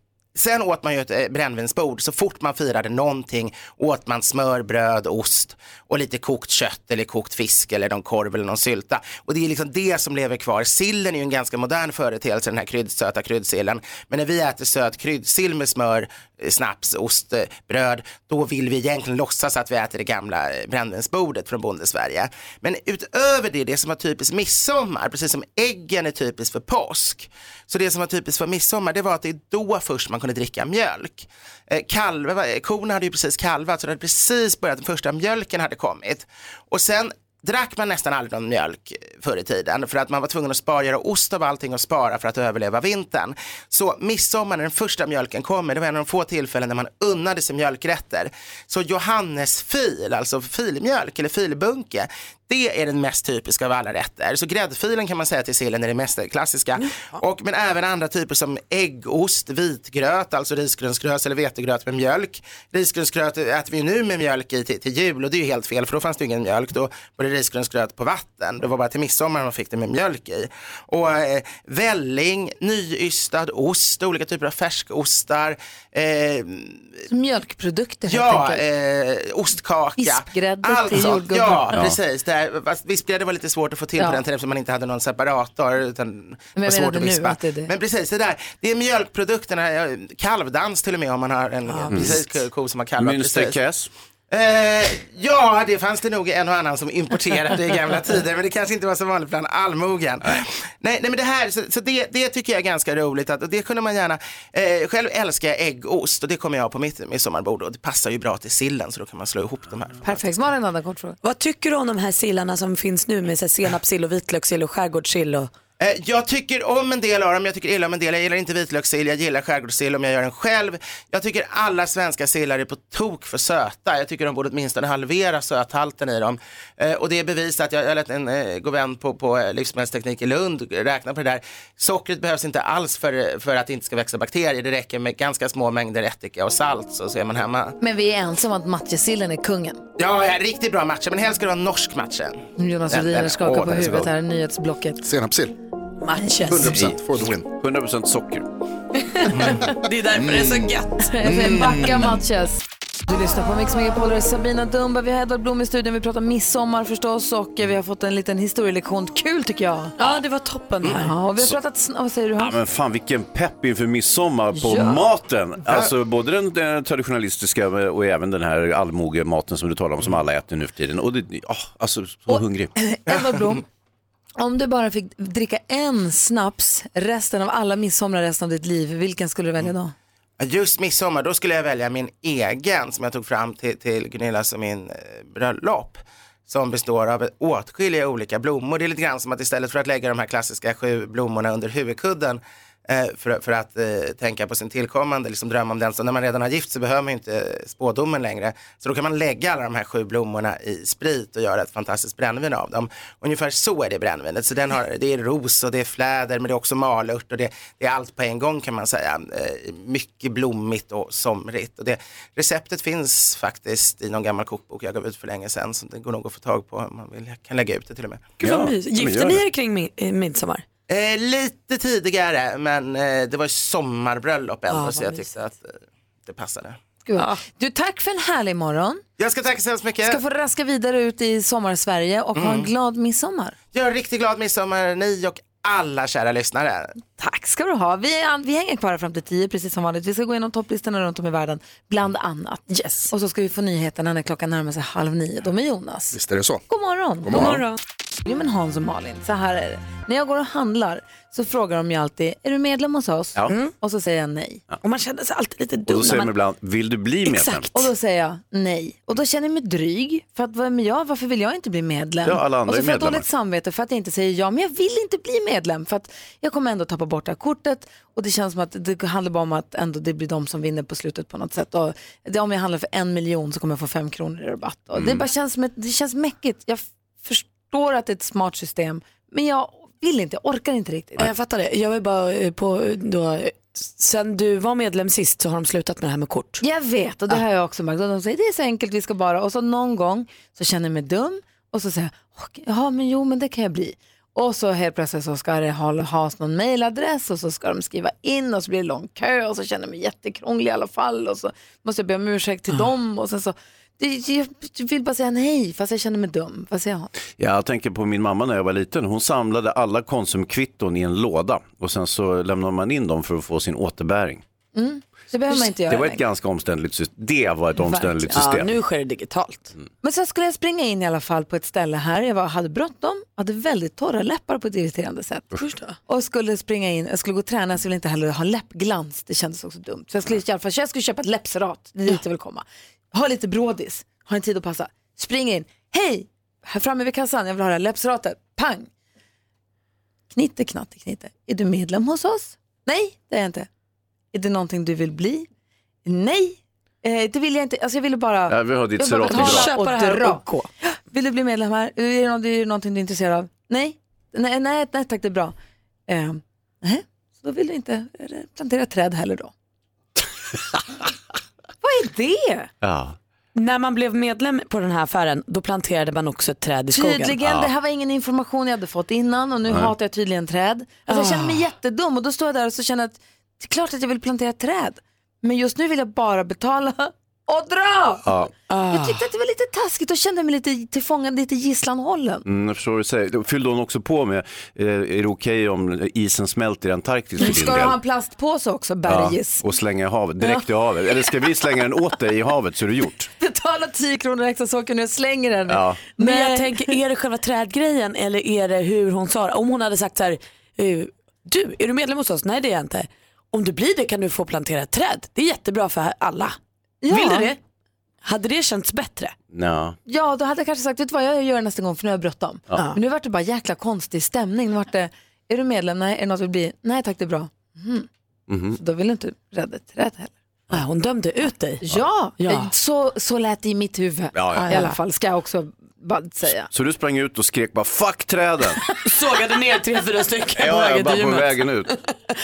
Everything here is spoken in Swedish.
sen åt man ju ett eh, brännvinsbord, så fort man firade någonting åt man smör, bröd, ost och lite kokt kött eller kokt fisk eller någon korv eller någon sylta. Och det är liksom det som lever kvar. Sillen är ju en ganska modern företeelse, den här kryddsöta kryddsillen. Men när vi äter söt kryddsill med smör, eh, snaps, ost, eh, bröd, då vill vi egentligen låtsas att vi äter det gamla eh, brännvinsbordet från Bondesverige. Men utöver det, det som var typiskt midsommar, precis som liksom äggen är typiskt för påsk, så det som var typiskt för midsommar, det var att det är då först man kunde dricka mjölk. Eh, Kalva, eh, korna hade ju precis kalvat, så det hade precis börjat, den första mjölken hade kommit. Och sen drack man nästan aldrig någon mjölk eh, förr i tiden för att man var tvungen att spara, göra ost av allting och spara för att överleva vintern. Så midsommar när den första mjölken kommer, det var en av de få tillfällen när man unnade sig mjölkrätter. Så Johannesfil, alltså filmjölk eller filbunke, det är den mest typiska av alla rätter. Så gräddfilen kan man säga till sillen är det mest Mm, klassiska. Och, men även andra typer som äggost, vitgröt, alltså risgrynsgröt eller vetegröt med mjölk. Risgrynsgröt äter vi ju nu med mjölk i till, till jul och det är ju helt fel för då fanns det ju ingen mjölk. Då var det risgrynsgröt på vatten. Det var bara till midsommar man fick det med mjölk i. Och eh, välling, nyyystad ost, olika typer av färskostar. Eh, Mjölkprodukter helt Ja, enkelt. eh, ostkaka. Vispgrädde till Allt sånt. jordgubbar. Alltså, Ja, Ja. precis. Det här, fast vispgrädde var lite svårt att få till Ja. på den tiden eftersom man inte hade någon separator. Utan det jag var svårt menade att nu vispa. att det är det. Men precis, det där. Det är mjölkprodukterna, ja, kalvdans till och med om man har en precis, ko som har kalvat. Münsterkäs. Eh, ja, det fanns det nog en och annan som importerade i gamla tider, men det kanske inte var så vanligt bland allmogen. Nej, nej men det här, så, så det, det tycker jag är ganska roligt, att, och det kunde man gärna, eh, själv älskar jag äggost och det kommer jag ha på mitt midsommarbord och det passar ju bra till sillen så då kan man slå ihop de här. Perfekt, Malin hade en kort fråga. Vad tycker du om de här sillarna som finns nu med så här senapssill och vitlökssill och skärgårdssill? Och... Eh, Jag tycker om en del av dem, jag tycker illa om en del. Jag gillar inte vitlökssill, jag gillar skärgårdssill om jag gör den själv. Jag tycker alla svenska sillar är på tok för söta. Jag tycker de borde åtminstone halvera söthalten i dem. Eh, Och det är bevisat, jag jag lät en eh, god vän på, på eh, livsmedelsteknik i Lund räkna på det där. Sockret behövs inte alls för, för att det inte ska växa bakterier. Det räcker med ganska små mängder ättika och salt så, så är man hemma. Men vi är ensamma om att matjessillen är kungen. Ja, ja, riktigt bra matcha, men helst ska det vara en norsk matcha. Jonas Den- Rhodiner den- skakar åh, på den är så huvudet god. här, nyhetsblocket. Senapssill. Matches. 100% for the win. 100% socker. Det är därför det är så gött. Jag säger backa Mm. matches. Du lyssnar på Mix Megapol, det är Sabina Dumba, vi har Edvard Blom i studion, vi pratar midsommar förstås och eh, vi har fått en liten historielektion. Kul tycker jag. Ja, det var toppen här. Ja, och vi har pratat, sn- vad säger du Ja, Hans? men fan vilken pepp inför midsommar på Ja. maten. Alltså både den, den traditionalistiska och även den här allmogematen som du talar om som alla äter nu för tiden. Och det, ah, alltså så hungrig. Edvard Blom, om du bara fick dricka en snaps resten av alla midsommar resten av ditt liv, vilken skulle du välja då? Just midsommar, då skulle jag välja min egen som jag tog fram till, till Gunillas och min eh, bröllop. Som består av åtskilliga olika blommor. Det är lite grann som att istället för att lägga de här klassiska sju blommorna under huvudkudden eh, för, för att eh, tänka på sin tillkommande, liksom drömma om den. Så när man redan har gift så behöver man ju inte spådomen längre. Så då kan man lägga alla de här sju blommorna i sprit och göra ett fantastiskt brännvin av dem. Ungefär så är det brännvinet. Så den har, det är ros och det är fläder men det är också malört och det, det är allt på en gång kan man säga. Eh, mycket blommigt och somrigt. Och det, receptet finns faktiskt i någon gammal kokbok jag gav ut för länge sedan så det går nog att få tag på om man vill. Jag kan lägga ut det till och med. Gud vad mysigt. Gifte ni er kring mi- eh, midsommar? Eh, lite tidigare, men eh, det var ju sommarbröllop ändå, Ja, vad så jag tyckte att eh, det passade. Gud. Du, tack för en härlig morgon. Jag ska tacka så hemskt mycket. Ska få raska vidare ut i sommarsverige och ha en Mm. glad midsommar. Jag är riktigt glad midsommar, ni och alla kära lyssnare. Tack ska du ha. Vi, är, vi hänger kvar fram till tio precis som vanligt. Vi ska gå igenom topplistorna runt om i världen, bland annat. Yes. Och så ska vi få nyheterna när klockan närmar sig halv nio. De är Jonas. Visst är det så. God morgon. God morgon. Jo men Hans och Malin, så här är det. När jag går och handlar så frågar de ju alltid, är du medlem hos oss? Ja. Och så säger jag nej. Mm. Och man känner sig alltid lite Och då säger när de man- ibland, vill du bli medlem? Och då säger jag nej. Och då känner jag mig dryg. För att vem är jag? Varför vill jag inte bli medlem? Ja, alla andra och så är får jag medlemmar. dåligt samvete för att jag inte säger ja. Men jag vill inte bli medlem. För att jag kommer ändå tappa bort det här kortet. Och det känns som att det handlar bara om att ändå det blir de som vinner på slutet på något sätt. Och det, om jag handlar för en miljon så kommer jag få fem kronor i rabatt. Och det, Mm. bara känns som ett, det känns mäckigt. Jag f- förstår att det är ett smart system. Men jag vill inte, jag orkar inte riktigt. Ja, jag fattar det. Jag vill bara eh, på eh, då, eh, sen du var medlem sist så har de slutat med det här med kort. Jag vet och Ah. det har jag också märkt. Och de säger det är så enkelt, vi ska bara. Och så någon gång så känner jag mig dum och så säger jag, "Okej, ja men jo men det kan jag bli. Och så helt plötsligt så ska det ha, ha någon mailadress och så ska de skriva in och så blir det lång kö och så känner jag mig jättekrånglig i alla fall och så måste jag be om ursäkt Ah. till dem och sen så, det, jag vill bara säga nej fast jag känner mig dum. Vad säger jag? Jag tänker på min mamma när jag var liten. Hon samlade alla Konsumkvitton i en låda och sen så lämnade man in dem för att få sin återbäring. Mm. Så behöver man inte göra Det var ett längre. ganska omständligt system. Det var ett omständligt Verkligen. system. Ja, nu sker det digitalt. Men sen skulle jag springa in i alla fall på ett ställe här. Jag var, hade bråttom, hade väldigt torra läppar på ett irriterande sätt. Och skulle springa in, jag skulle gå och träna, så jag ville inte heller ha läppglans. Det kändes också dumt. Så jag skulle, i alla fall, jag skulle köpa ett läppserat, det är dit jag vill komma. Ha lite brådis, har en tid att passa. Spring in, hej, här framme vid kassan, jag vill ha det här läppseratet. Pang! Knitte, knatte, knitte. Är du medlem hos oss? Nej, det är jag inte. Är det någonting du vill bli? Nej, eh, det vill jag inte. Alltså jag ville bara... Ja, vi har ditt jag vill bara serat i gratis. betala och Köpa det här dra. och gå. Vill du bli medlem här? Är det, något, är det någonting du är intresserad av? Nej, nej, nej, nej tack det är bra. Eh, nej, så då vill du inte eh, plantera träd heller då. Vad är det? Ja. När man blev medlem på den här affären då planterade man också ett träd i skogen. Tydligen, det här var ingen information jag hade fått innan och nu Nej. hatar jag tydligen träd. Alltså, jag Ah. känner mig jättedum och då står jag där och så känner jag att det är klart att jag vill plantera träd. Men just nu vill jag bara betala och dra. Ja. Ah. Jag tyckte att det var lite taskigt och kände mig lite tillfångad, lite gisslanhållen. Mm, jag förstår vad du säger. Fyllde hon också på med, eh, är det okej om isen smälter i Antarktis för din Ska du ha del? en plastpåse också, Ja, Bergis? och slänga i havet, direkt i havet. Eller ska vi slänga den åt dig i havet så är det gjort. Betala 10 kronor extra så åker jag nu och slänger den. Ja. Men jag tänker, är det själva trädgrejen eller är det hur hon sa det? Om hon hade sagt så här, eh, du, är du medlem hos oss? Nej det är jag inte. Om du blir det kan du få plantera ett träd. Det är jättebra för alla. Vill du det? Hade det känts bättre? Ja. Ja, då hade jag kanske sagt, vet du vad, jag gör det nästa gång för nu har jag bråttom. Ja. Men nu vart det bara jäkla konstig stämning. Nu vart det, är du medlem? Nej, är det något du vill bli? Nej tack, det är bra. Mhm. Så då vill du inte rädda ett träd heller. Nej, hon dömde ut dig. Ja, Ja. Så, så lät det i mitt huvud. Ja, ja. I alla fall ska jag också bara säga. Så du sprang ut och skrek bara fuck träden. Sågade ner tre, fyra stycken på ja, vägen jag bara till på gymmet. vägen ut.